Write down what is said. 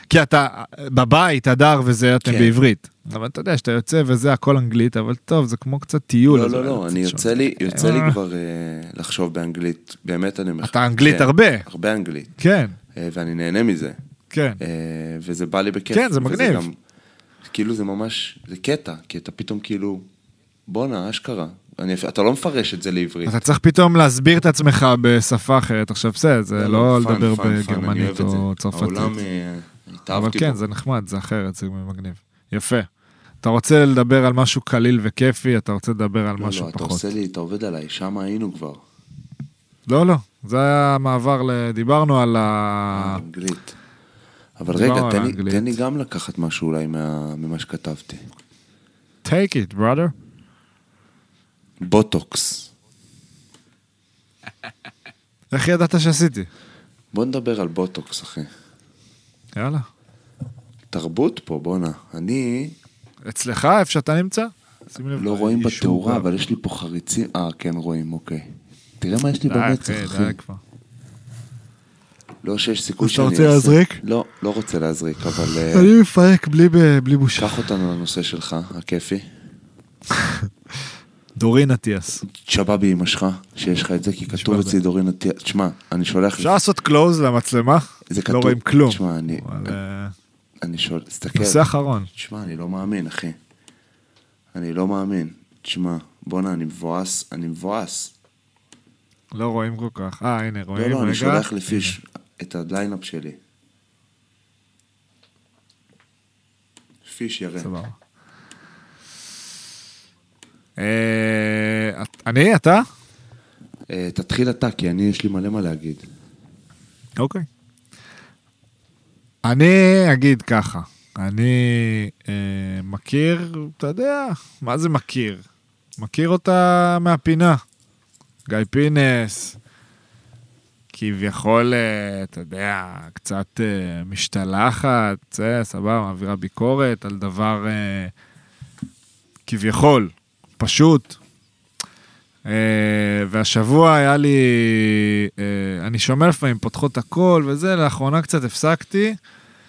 כי אתה בבית, הדר וזה, אתם כן. בעברית. אבל אתה יודע, שאתה יוצא וזה הכל אנגלית, אבל טוב, זה כמו קצת טיול. לא, לא, לא, אני. יוצא לי, יוצא לי אה. כבר אה, לחשוב באנגלית, באמת אני אומר. אתה אנגלית כן, הרבה. הרבה אנגלית, כן, אה, ואני נהנה מזה, כן. אה, וזה בא לי בכיף. כן, זה מגניב. גם- כאילו זה ממש, זה קטע, כי אתה פתאום כאילו, בואנה, אשכרה. אני- אתה לא מפרש את זה לעברית. אתה צריך פתאום להסביר את עצמך בשפה אחרת. עכשיו בסדר, זה לא פאן, לדבר פאן, פאן, אני בגרמנית את או. צרפתית. העולם, אה, אבל התאהבתי כן, בו. זה נחמד, זה אחרת, זה מגניב. יפה. אתה רוצה לדבר על משהו קליל וכיפי, אתה רוצה לדבר על לא, משהו לא, אתה פחות. עושה לי, אתה עובד עליי, שם היינו כבר. לא, לא, זה היה מעבר ל... דיברנו על ה... אנגלית. אבל רגע, תן לי- האנגלית. תן לי גם לקחת משהו אולי מה- ממה שכתבתי. take it, brother. בוטוקס. איך ידעת שעשיתי? בוא נדבר על בוטוקס, אחי. יאללה. תרבות פה, בואנה. אני, אצלך, איפה שאתה נמצא? לא רואים בתאורה. אבל יש לי פה חריצים. אה, כן, רואים, אוקיי. תראה מה יש לי במצח, אחי. די כבר. לא שיש סיכוי אז אתה שאני רוצה אעשה. להזריק? לא, לא רוצה להזריק, אבל... אה, אני מפרק בלי ב- בלי בושה. קח אותנו לנושא שלך, הכיפי. דורין אטיאס. שבאבי אמא שלך, שיש לך את זה, כי כתוב. אצלי דורין אטיאס. תשמע, אני שולח... אפשר לעשות קלוז למצלמה? זה לא כתוב- רואים כלום. תשמע, אני- אני שואל, תסתכל. נושא אחרון. תשמע, אני לא מאמין, אחי. אני לא מאמין. תשמע, בואנה, אני מבואס, אני מבואס. לא רואים כל כך. אה, הנה, רואים. לא, לא, אני רגע. שולח לפיש את הליינאפ שלי. פיש יראה. סבבה. אה, אני, אתה? אה, תתחיל אתה, כי אני, יש לי מלא מה להגיד. אוקיי. אני אגיד ככה, אני אה, מכיר, אתה יודע, מה זה מכיר? מכיר אותה מהפינה. גיא פינס, כביכול, אה, אתה יודע, קצת אה, משתלחת, זה סבבה, מעבירה ביקורת על דבר אה, כביכול, פשוט. אה, והשבוע היה לי, אה, אני שומע לפעמים פותחות הכל וזה, לאחרונה קצת הפסקתי,